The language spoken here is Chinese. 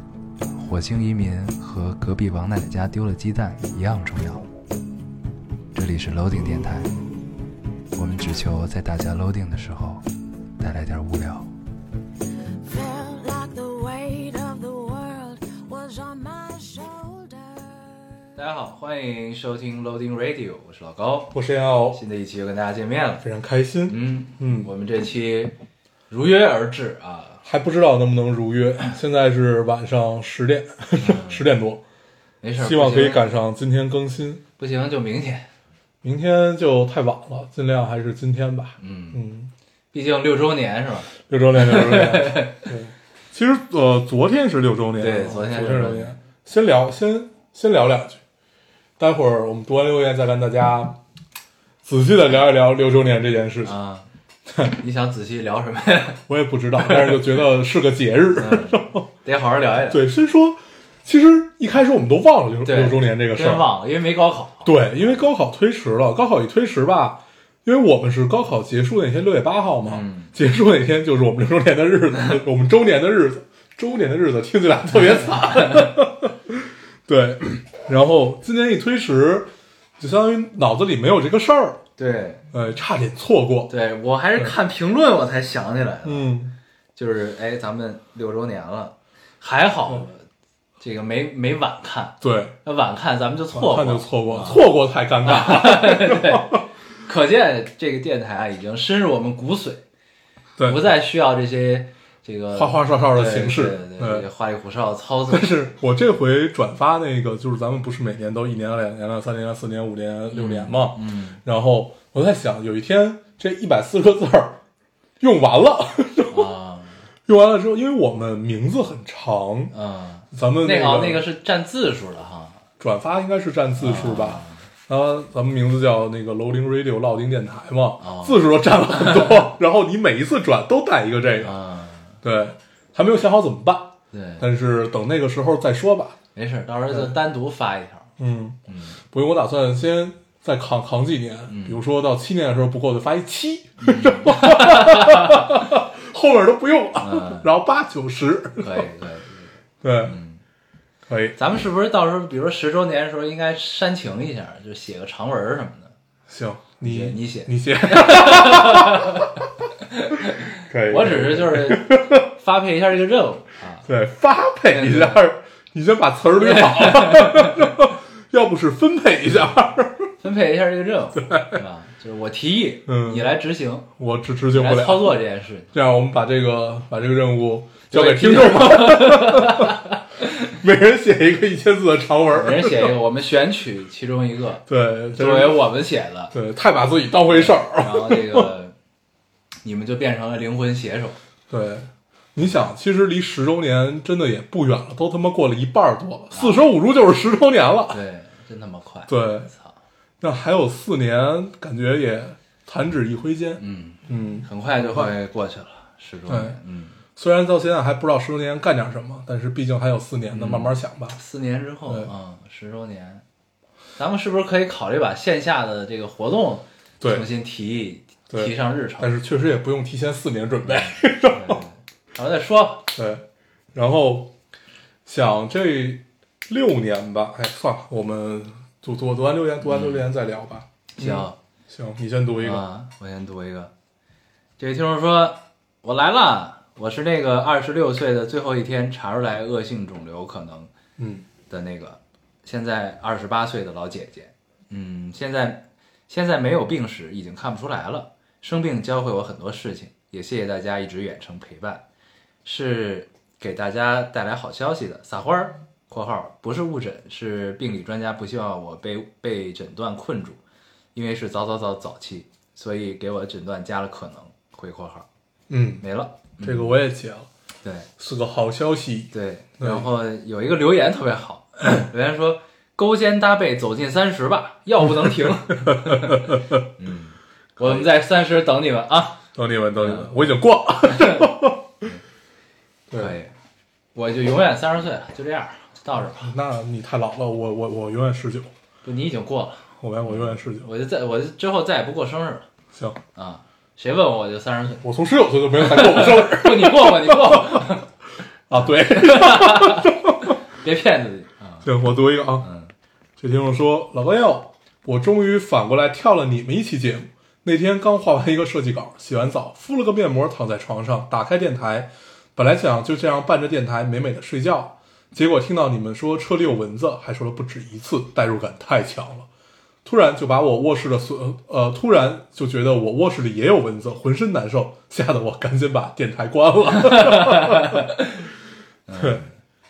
火星移民和隔壁王奶奶家丢了鸡蛋一样重要。这里是 Loading 电台，我们只求在大家 Loading 的时候带来点无聊。 Felt like the weight of the world was on my shoulders. 大家好，欢迎收听 Loading Radio，我是老高。我是烟偶，新的一期又跟大家见面了。非常开心，嗯嗯我们这期如约而至啊。还不知道能不能如约。现在是晚上十点， 十点多，嗯没事儿，希望不可行以赶上今天更新。不行就明天。明天就太晚了，尽量还是今天吧。嗯，嗯，毕竟六周年是吧？六周年，六 周年。对，其实呃，昨天是六周年，对啊昨昨天是是六周年周年。先聊，先先聊两句，待会儿我们读完留言再跟大家仔细的聊一聊六周年这件事情。 啊，你想仔细聊什么呀？我也不知道，但是就觉得是个节 日。嗯得好好聊一聊。对，先说，其实一开始我们都忘了六对六周年这个事真儿。忘了，因为没高考。对，因为高考推迟了，高考一推迟吧，因为我们是高考结束那天六月八号嘛，嗯结束那天就是我们六周年的日子， 我们周年的日子，周年的日子听起来特别惨。 对，然后今年一推迟，就相当于脑子里没有这个事儿，对呃，差点错过。对，我还是看评论我才想起来的，嗯，就是哎，咱们六周年了，嗯还好这个没没晚看，对，要晚看咱们就错过晚看了，就错过，了，啊错过太尴尬了。 可见这个电台啊已经深入我们骨髓，对不，再需要这些这个花花哨哨的形式，对对对，嗯这花里胡哨的操作但。是我这回转发那个，就是咱们不是每年都一年、两年、三年、四年、五年、六年嘛，嗯，然后我在想，有一天这一百四十个字儿用完了，啊用完了之后，因为我们名字很长，嗯，咱们那个、个哦那个是占字数的哈，转发应该是占字数啊吧。然后咱们名字叫那个 Loading Radio 老丁电台嘛，啊字数都占了 很多。然后你每一次转都带一个这个，啊，对，还没有想好怎么办，对，但是等那个时候再说吧。没事儿，到时候就单独发一条。嗯嗯，不用，我打算先再扛扛几年，比如说到七年的时候不够就发一七，嗯 后面都不用了，嗯然后八九十，可以可以，对，可以咱们是不是到时候，比如说十周年的时候，应该煽情一下，就写个长文儿什么的？行，你你你写你写， 可以，我只是就是 发配一下这个任务啊，对发配一下，嗯你先把词儿捋好， 要不是分配一下， 分配一下这个任务，对吧？就是我提议，嗯你来执行，我执执你行来不了，操作这件事情。这样，我们把这个把这个任务交对给听众吧， 每人写一个一千字的长文每儿。人写一个，我们选取其中一个 对，作为这我们写的，对，太把自己当回事儿。然后这个你们就变成了灵魂写手。对，你想，其实离十周年真的也不远了，都他妈过了一半儿多啊了，四舍五入就是十周年了。对，真他妈快！对，操，那还有四年，感觉也弹指一挥间。嗯，嗯，很快就会过去了，十周对年，嗯，虽然到现在还不知道十周年干点什么，但是毕竟还有四嗯年呢，慢慢想吧。四年之后，对嗯，十周年，咱们是不是可以考虑把线下的这个活动对重新提议对提上日程？但是确实也不用提前四年准备。对对对到时候再说吧。对，然后想这六年吧，哎，算了，我们读读读完留言，读完留言再聊吧。行，行，你先嗯读一个。嗯啊，我先读一个。这位听众说：“我来啦，我是那个二十六岁的最后一天查出来恶性肿瘤可能嗯的那个，现在二十八岁的老姐姐，嗯，现在现在没有病史，已经看不出来了。生病教会我很多事情，也谢谢大家一直远程陪伴，是给大家带来好消息的。撒欢儿（括号不是误诊，是病理专家不希望我被被诊断困住，因为是早早早早期，所以给我诊断加了可能）回括号嗯，没了。这个我也解了，对，是个好消息。对，对然后有一个留言特别好， 留言说勾肩搭背走进三十吧， 药不能停。 嗯，我们在三十等你们啊。等你们，等你们，我已经过了。 可对，以，我就永远三十岁了，就这样，到这儿吧。那你太老了，我我我永远十九，不，你已经过了，我我永远十九。我就再我就之后再也不过生日了行，啊。谁问我我就三十岁， 我从十九岁就没有喊过我生日不你过吧，你过吧， 啊。对，别骗自己啊。对，我读一个啊。嗯这听众说：“老高要，我终于反过来跳了你们一期节目。那天刚画完一个设计稿，洗完澡，敷了个面膜，躺在床上，打开电台，本来想就这样伴着电台美美的睡觉，结果听到你们说车里有蚊子，还说了不止一次，代入感太强了。突然就把我卧室的所呃，突然就觉得我卧室里也有蚊子，浑身难受，吓得我赶紧把电台关了。 今对，